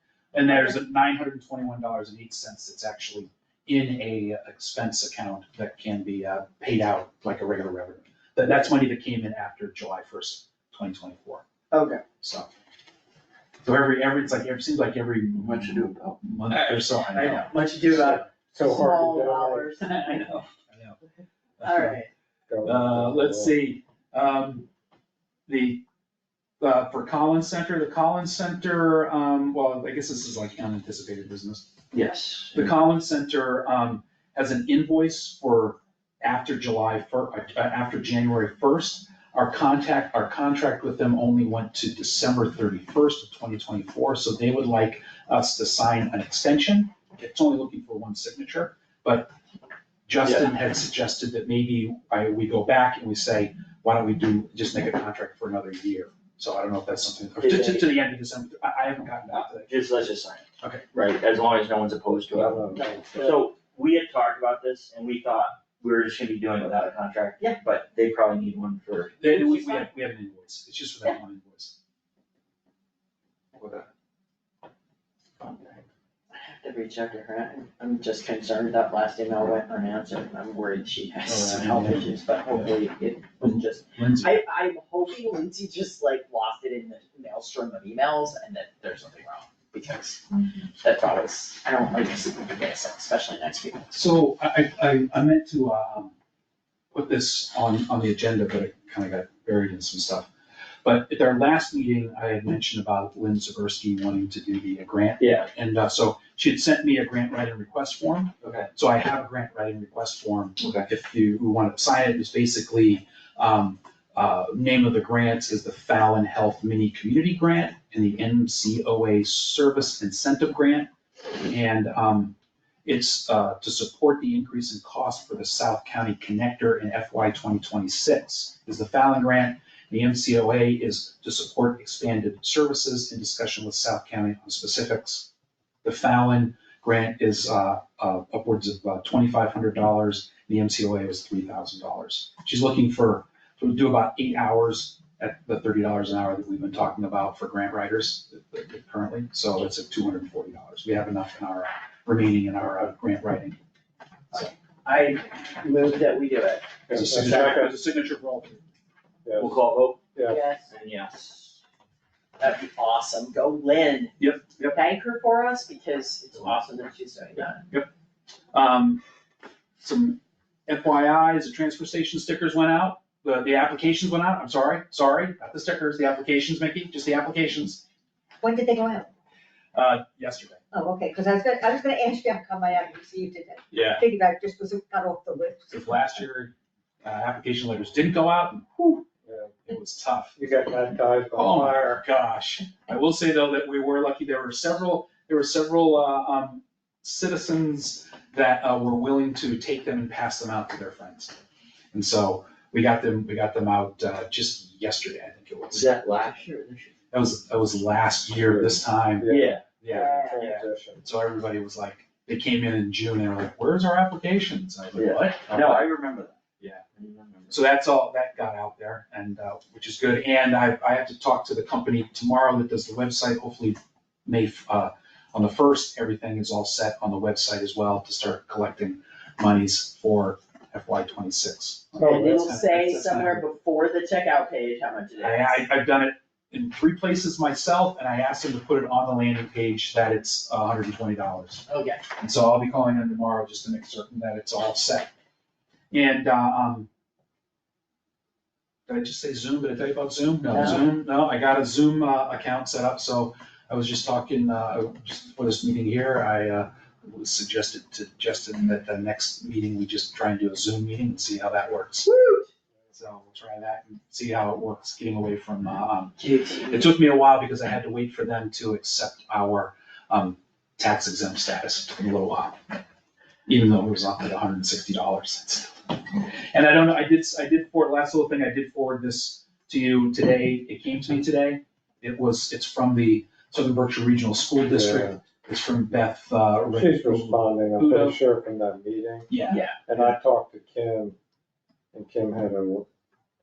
And there's nine hundred and twenty-one dollars and eight cents that's actually in a expense account that can be uh, paid out like a regular revenue. That, that's money that came in after July first, twenty twenty-four, Okay, so. So every, every, it's like, it seems like every Much ado about. month or so, I I know. know, much ado about So hard uh, small to die. hours. I know, I know. All right, Uh, let's see, um, the, uh, for Collins Center, the Collins Center, um, well, I guess this is like unanticipated business. Yes. The Collins Center, um, has an invoice for after July fir, uh, after January first. Our contact, our contract with them only went to December thirty-first of twenty twenty-four, so they would like us to sign an extension. It's only looking for one signature, but Justin had suggested that maybe I, we go back and we say, why don't we do, just make a contract for another year? So I don't know if that's something, or to, to- to the end of December, I, I haven't gotten back to that. Just, let's just sign it, Okay, right, as long as no one's opposed to it. So, we had talked about this and we thought we were just gonna be doing without a contract. Yeah. But they probably need one for, They- we, we have, we have an invoice, it's just for that one invoice. I have to reach out to her, I'm- I'm just concerned that last email went unanswered, and I'm worried she has some health Alright. issues, but hopefully it was just. Lindsay. I, I'm hoping Lindsay just like lost it in the maelstrom of emails and that there's nothing wrong, because that's always, I don't like this, especially next week. So I, I- I, I meant to, um, put this on, on the agenda, but it kind of got buried in some stuff. But at our last meeting, I had mentioned about Lynn Zaversky wanting to do the grant. Yeah. And, uh, so she had sent me a grant writing request form. Okay. So I have a grant writing request form. Okay. If you want to sign it, it's basically, um, uh, name of the grant is the Fallon Health Mini Community Grant and the MCOA Service Incentive Grant. And, um, it's uh, to support the increase in cost for the South County Connector in FY 2026 is the Fallon Grant. The MCOA is to support expanded services in discussion with South County on specifics. The Fallon Grant is uh, uh, upwards of uh, $2,500. The MCOA was $3,000. She's looking for, to do about eight hours at the $30 an hour that we've been talking about for grant writers currently. So it's at $240. We have enough in our remaining in our uh, grant writing. I move that we do it. As a Yes. signature, as a signature for all three. we'll call a vote, Yeah. Yes. and yes. That'd be awesome, go Lynn. Yep, yep. Thank her for us, because it's awesome that she's doing that. Um, some FYIs, the transfer station stickers went out, the, the applications went out, I'm sorry, sorry, not the stickers, the applications, Mickey, just the applications, When did they go out? uh, yesterday. Oh, okay, because I was gonna, I was gonna ask you how come I haven't received it. Yeah. I Figured I just was cut off the list. If last year, uh, application letters didn't go out, and whew, it was tough. You got baptized Oh on fire. my gosh. I will say though that we were lucky, there were several, there were several uh, um, citizens that uh, were willing to take them and pass them out to their friends. And so we got them, we got them out uh, just yesterday, I think it was. that last year or this year? That was, that was last year this time, Yeah. Yeah, yeah. Transition. So everybody was like, they came in in June, they were like, where's our applications? I was Yeah. like, what? no, I remember that. Yeah. I remember. So that's all, that got out there and, uh, which is good. And I, I have to talk to the company tomorrow that does the website, hopefully May, f- uh, on the first, everything is all set on the website as well to start collecting monies for FY twenty-six. Oh, And it'll that's- say that's- that's- somewhere before the checkout page how much it is. I, I, I've done it in three places myself and I asked them to put it on the landing page that it's hundred and twenty dollars. Okay, And so I'll be calling them tomorrow just to make certain that it's all set. And, uh, um, did I just say Zoom? Did I tell you about Zoom? No, No. Zoom, no, I got a Zoom, uh, account set up, so I was just talking, uh, just for this meeting here, I, uh, suggested to Justin that the next meeting, we just try and do a Zoom meeting and see how that works. So we'll try that and see how it works, getting away from, uh, um, it took me a while because I had to wait for them to accept our um, tax exempt status. It took me a little while. Even though it was up at hundred and sixty dollars. And I don't know, I did, I did forward, last little thing, I did forward this to you today. It came to me today. It was, it's from the Southern Berkshire Regional School District. It's from Beth. uh, Rick- She's responding, I'm Who pretty knows? sure from that meeting, Yeah, and I talked to Kim, and Kim had a,